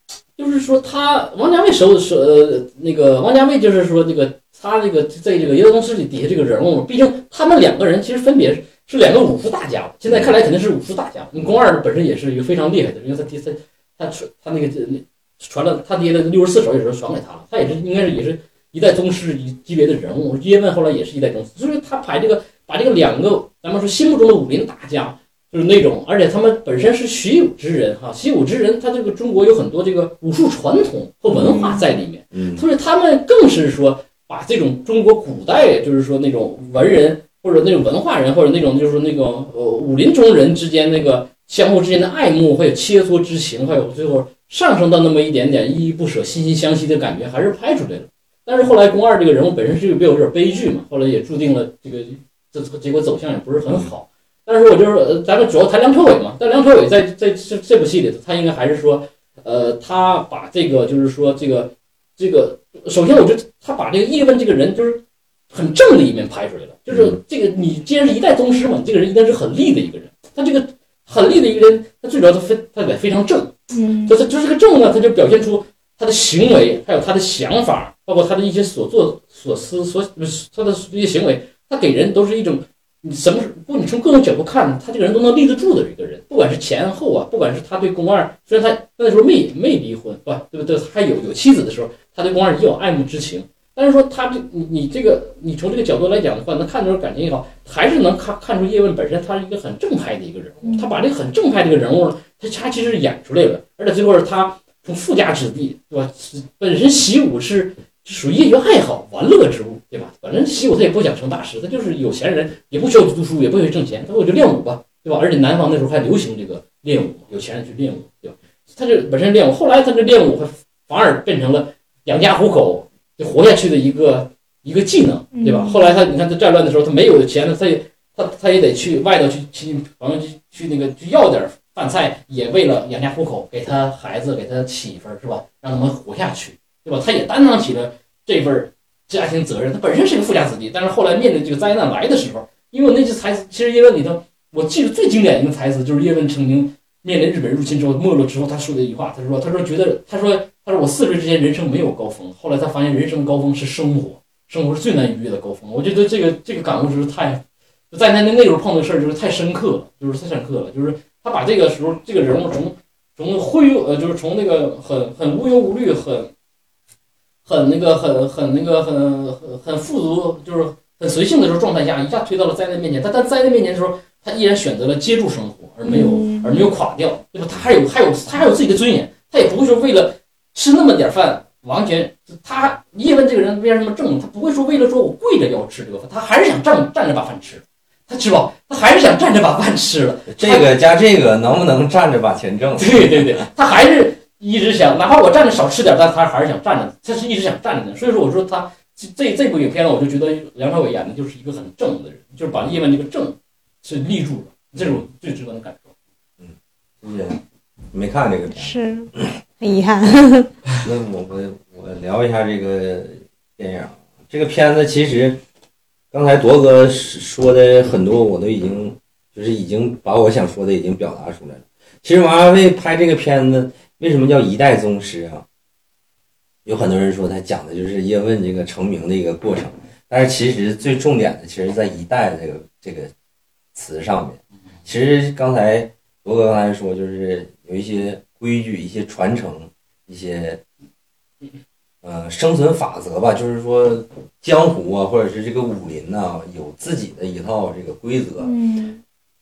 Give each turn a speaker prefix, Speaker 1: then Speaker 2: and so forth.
Speaker 1: 就是说他王家卫手手呃那个王家卫就是说这个他这个在这个《椰子公司》里底下这个人物，毕竟他们两个人其实分别是。是两个武术大家，现在看来肯定是武术大家。宫二本身也是一个非常厉害的，因为他第三，他传他那个传了他爹的六十四手也是传给他了，他也是应该是也是一代宗师一级别的人物，叶问后来也是一代宗师，所以说他排这个把这个两个咱们说心目中的武林大家，就是那种，而且他们本身是习武之人哈，习武之人，他这个中国有很多这个武术传统和文化在里面。
Speaker 2: 嗯，
Speaker 1: 所以他们更是说把这种中国古代就是说那种文人或者那种文化人或者那种就是那种呃武林中人之间那个相互之间的爱慕，还有切磋之情，还有最后上升到那么一点点依依不舍、惺惺相惜的感觉，还是拍出来了。但是后来宫二这个人物本身是比较有点悲剧嘛，后来也注定了这个这这结果走向也不是很好。但是我就是呃咱们主要谈梁朝伟嘛，但梁朝伟在在这这部戏里头，他应该还是说，呃，他把这个就是说这个这个首先，我觉得他把这个叶问这个人就是很正的一面拍出来了，就是这个你既然是一代宗师嘛，你这个人一定是很厉的一个人。他这个很厉的一个人，他最主要他非他得非常正，
Speaker 3: 嗯
Speaker 1: 就他就是这个正呢，他就表现出他的行为，还有他的想法，包括他的一些所作所思所他的一些行为，他给人都是一种你什么时不你从各种角度看，他这个人都能立得住的一个人，不管是前后啊，不管是他对宫二，虽然他那时候没没离婚，不对不对，还有有妻子的时候，他对宫二也有爱慕之情。但是说他这你你这个你从这个角度来讲的话，能看出感情也好，还是能看看出叶问本身他是一个很正派的一个人物，
Speaker 3: 嗯
Speaker 1: 他把这个很正派的一个人物呢，他他其实演出来了，而且最后是他从富家子弟，对吧？是本身习武是属于业余爱好、玩乐之物，对吧？反正习武他也不想成大师，他就是有钱人，也不需要去读书，也不需要去挣钱，他说我就练武吧，对吧？而且南方那时候还流行这个练武，有钱人去练武，对吧？他这本身练武，后来他这练武还反而变成了养家糊口就活下去的一个一个技能，对吧？
Speaker 3: 嗯
Speaker 1: 后来他你看他战乱的时候，他没有钱了，他也他他也得去外头去去朋友去去那个去要点饭菜，也为了养家糊口，给他孩子给他媳妇儿是吧？让他们活下去，对吧？他也担当起了这份儿家庭责任。他本身是个富家子弟，但是后来面对这个灾难来的时候，因为我那句台词，其实叶问里头，我记得最经典的一个台词就是叶问曾经面临日本入侵之后没落之后他说的一句话，他说他说觉得他说他说我四十岁之前人生没有高峰，后来他发现人生高峰是生活，生活是最难逾越的高峰。我觉得这个这个感悟就是太，就在那那那时候碰到事儿就是太深刻了，就是太深刻了，就是他把这个时候这个人物从从会有呃就是从那个很很无忧无虑很。很那个，很很那个，很很很富足，就是很随性的时候状态下，一下推到了灾难面前。但在灾难面前的时候，他依然选择了接住生活，而没有
Speaker 3: 嗯
Speaker 1: 而没有垮掉，对吧？他还有还有他还有自己的尊严，他也不会说为了吃那么点饭，完全他叶问这个人为什么正？他不会说为了说我跪着要吃这个饭，他还是想站站着把饭吃，他知道他还是想站着把饭吃了。
Speaker 2: 这个加这个能不能站着把钱挣？
Speaker 1: 对对对，他还是一直想，哪怕我站着少吃点，但他还是想站着，他是一直想站着的。所以说，我说他这这这部影片呢，我就觉得梁朝伟演的就是一个很正的人，就是把叶问这个正是立住了，这是我最直观的感受。
Speaker 2: 就是没看这个片，
Speaker 3: 是很遗憾，
Speaker 2: 那我我我聊一下这个电影啊，这个片子其实刚才铎哥说的很多，我都已经就是已经把我想说的已经表达出来了。其实王家卫拍这个片子为什么叫一代宗师啊？有很多人说他讲的就是叶问这个成名的一个过程，但是其实最重点的其实在“一代”这个这个词上面。其实刚才铎哥刚才说，就是有一些规矩、一些传承、一些呃生存法则吧，就是说江湖啊，或者是这个武林呐、有自己的一套这个规则。
Speaker 3: 嗯